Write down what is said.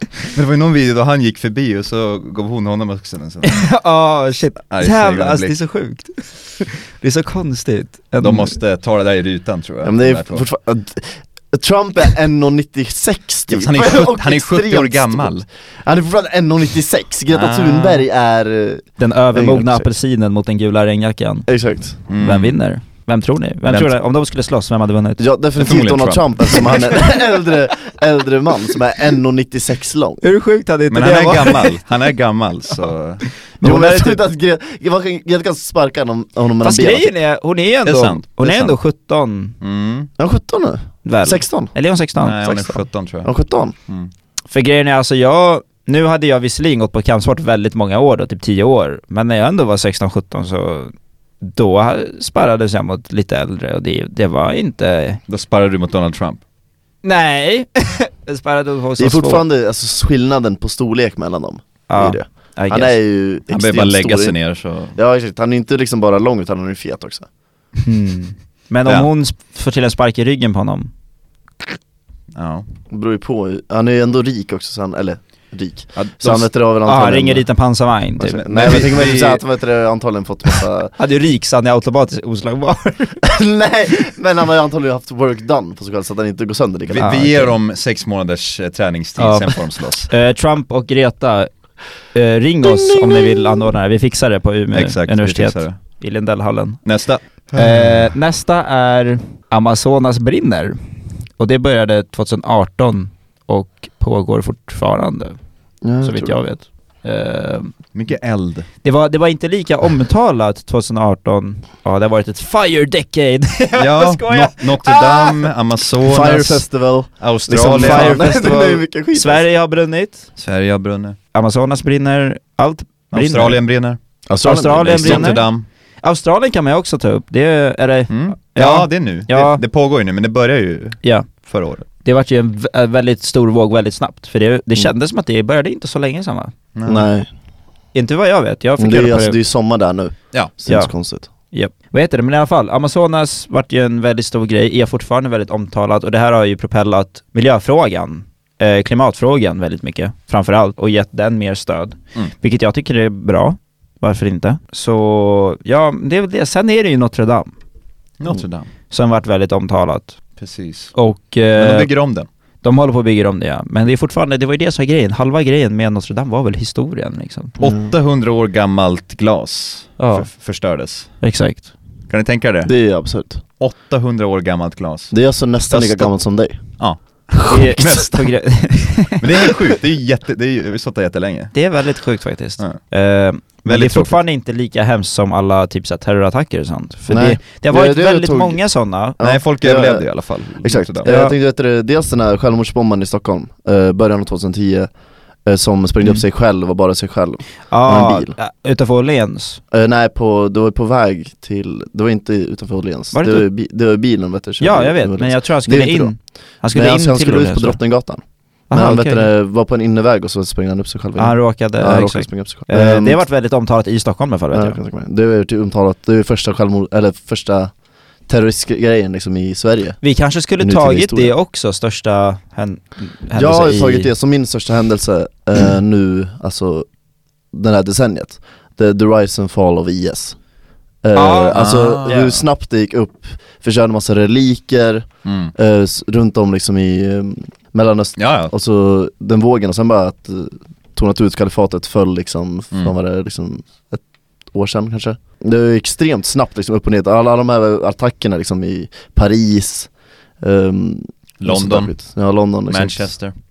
det var ju någon video då han gick förbi och så gav hon honom också en sån. Ja, shit. Arg Jävlar, ögonblick. alltså det är så sjukt. Det är så konstigt. En- De måste ta det där i rutan tror jag. Ja, men det de är här två. fortfarande, Trump är 1,96 typ Han är, 70, Och han är 70 år extremt gammal. stor. Han är fortfarande 1,96, Greta Ah. Thunberg är, eh, Den övermogna Nej, apelsinen mot den gula regnjackan. exakt Mm. Vem vinner? Vem tror ni? Vem, Vem tror ni? Om de skulle slåss, vem hade vunnit? Ja definitivt Förmodligen Donald Trump, Trump. eftersom han är en äldre, äldre man som är 1,96 lång Hur sjukt hade inte Men han är gammal, han är gammal så... Jo, hon men är jag tror typ- inte att Greta, Greta kan sparka honom, honom mellan Fast benen grejen är, hon är ju Det är ändå, sant, hon det är är ändå 17 Mm. Är han 17 nu? väl? 16? Eller är hon 16? Nej hon är 16. 17 tror Är jag. han 17? Mm. För grejen är alltså jag, nu hade jag visserligen gått på kampsport väldigt många år då, typ 10 år, men när jag ändå var 16-17 så då sparrades jag mot lite äldre och det, det var inte... Då sparrar du mot Donald Trump. Nej! jag sparrade mot Det folk som är var små. fortfarande alltså, skillnaden på storlek mellan dem, det är Ja, det. I Han guess. är ju Han extremt behöver bara lägga stor. sig ner så... Ja exakt, han är inte liksom bara lång utan han är ju fet också Mm. Men om Ja. hon sp- får till en spark i ryggen på honom, Ja. Det beror ju på, han är ju ändå rik också så han, eller rik Ja, Så de- han vet det, har väl ah, han antagligen ringer dit en pansarvagn typ. Nej Nej, men jag vi- tänker mig vi- såhär att han vet det, antagligen fått massa Hade ju rik så han är automatiskt oslagbar. Nej men han har ju antagligen haft work done på sig själv så att han inte går sönder lika Vi, lätt Ah, vi ger okej. dem sex månaders eh, träningstid, Ja. sen får de slåss. Eh, Trump och Greta, eh, ring oss om ni vill anordna det. Vi fixar det på Umeå Exakt, vi universitet, fixar det. i Lindellhallen. Nästa. Eh, nästa är Amazonas brinner. Och det började 2018 och pågår Mm, fortfarande, så vitt jag vet. Eh, Mycket eld. det, var, det var inte lika omtalat 2018. Ja, det har varit ett fire decade. Ja, skojar. No- Notre Dame, Amazonas, Fire festival, Ah! liksom Australien, fire Fire festival festival. Det är mycket skit Sverige har brunnit, Sverige har brunnit, Amazonas brinner, allt brinner. Australien brinner, Alltså, Australien brinner. Notre Dame. Australien kan man ju också ta upp. Det är det, Mm. Ja. Ja. det är nu. Ja. Det, det pågår ju nu, men det börjar ju ja. förra året. Det vart ju en vä- en väldigt stor våg väldigt snabbt, för det, Mm. det kändes som att det började inte så länge sedan va? Nej, Inte vad jag vet, jag men fick det är reda ju på alltså, det är det. ju sommar där nu Ja. Så det är inte Ja. så konstigt Japp. Vad heter det? Men i alla fall, Amazonas vart ju en väldigt stor grej, är fortfarande väldigt omtalat och det här har ju propellat miljöfrågan, eh, klimatfrågan väldigt mycket framförallt och gett den mer stöd. Mm. Vilket jag tycker är bra, varför inte? Så ja, det är väl det. Sen är det ju Notre Dame Notre Dame, som vart väldigt omtalat precis. och Men de eh, bygger om den. De håller på att bygga om det ja, men det är fortfarande, det var ju det som var grejen, halva grejen med Notre Dame var väl historien liksom Mm. 800 år gammalt glas Ja. för, förstördes. Exakt Kan ni tänka er det? Det är ju absurt 800 år gammalt glas. Det är alltså nästan lika Öster- gammalt som dig Nästa. Men det är helt sjukt, det är ju jätte, det är ju, vi har stått där jättelänge. Det är väldigt sjukt faktiskt Ja. Eh, Men det är Väldigt fortfarande inte lika hemskt som alla typ så här, terrorattacker och sånt För Nej. det, det har Det- varit det väldigt tog- många sådana Ja, Nej, folk det- överlevde i alla fall. Exakt, Eh, Notre Dame. jag Ja. tänkte vet du, dels den här självmordsbombaren i Stockholm, eh, början av 2010 eh, Som sprängde upp sig själv och bara sig själv Ja, en bil. ja, utanför Åhléns Eh, Nej, på, det var på väg till, det var inte utanför Åhléns, Var det, det det, var, bi- det var bilen vet du körde Ja in jag i vet, Åhléns. men jag tror han Det är skulle inte in Han skulle Nej, in alltså, han till skulle ut Åhléns, på tror jag. Drottninggatan Men Aha, han okej. vet du, var på en inneväg och så sprängde han upp sig själv Han igen. råkade, Ja, ja, han råkade exakt. springa upp sig Eh, själv Ehm, Det har varit väldigt omtalat i Stockholm i alla fall ja, jag vet kan tänka mig. Det är typ omtalat, det är första självmord, eller första terroristgrejen liksom i Sverige Vi kanske skulle Nutida tagit historia. det också, största hän- händelse Jag har i- tagit det som min största händelse eh, nu, alltså den här decenniet. The, the rise and fall of IS. Eh, Ah, alltså ah, hur ja. snabbt det gick upp, förtjänade massa reliker Mm. eh, s- runt om liksom i eh, Mellanöstern Ja, ja. och så Alltså, den vågen och sen bara att eh, tonat ut kalifatet föll liksom, Mm. från vad det är, liksom ett år sedan kanske. Det är extremt snabbt liksom upp och ner, alla de här attackerna liksom i Paris, ehm, och sånt där London, skit. ja, London liksom. Manchester.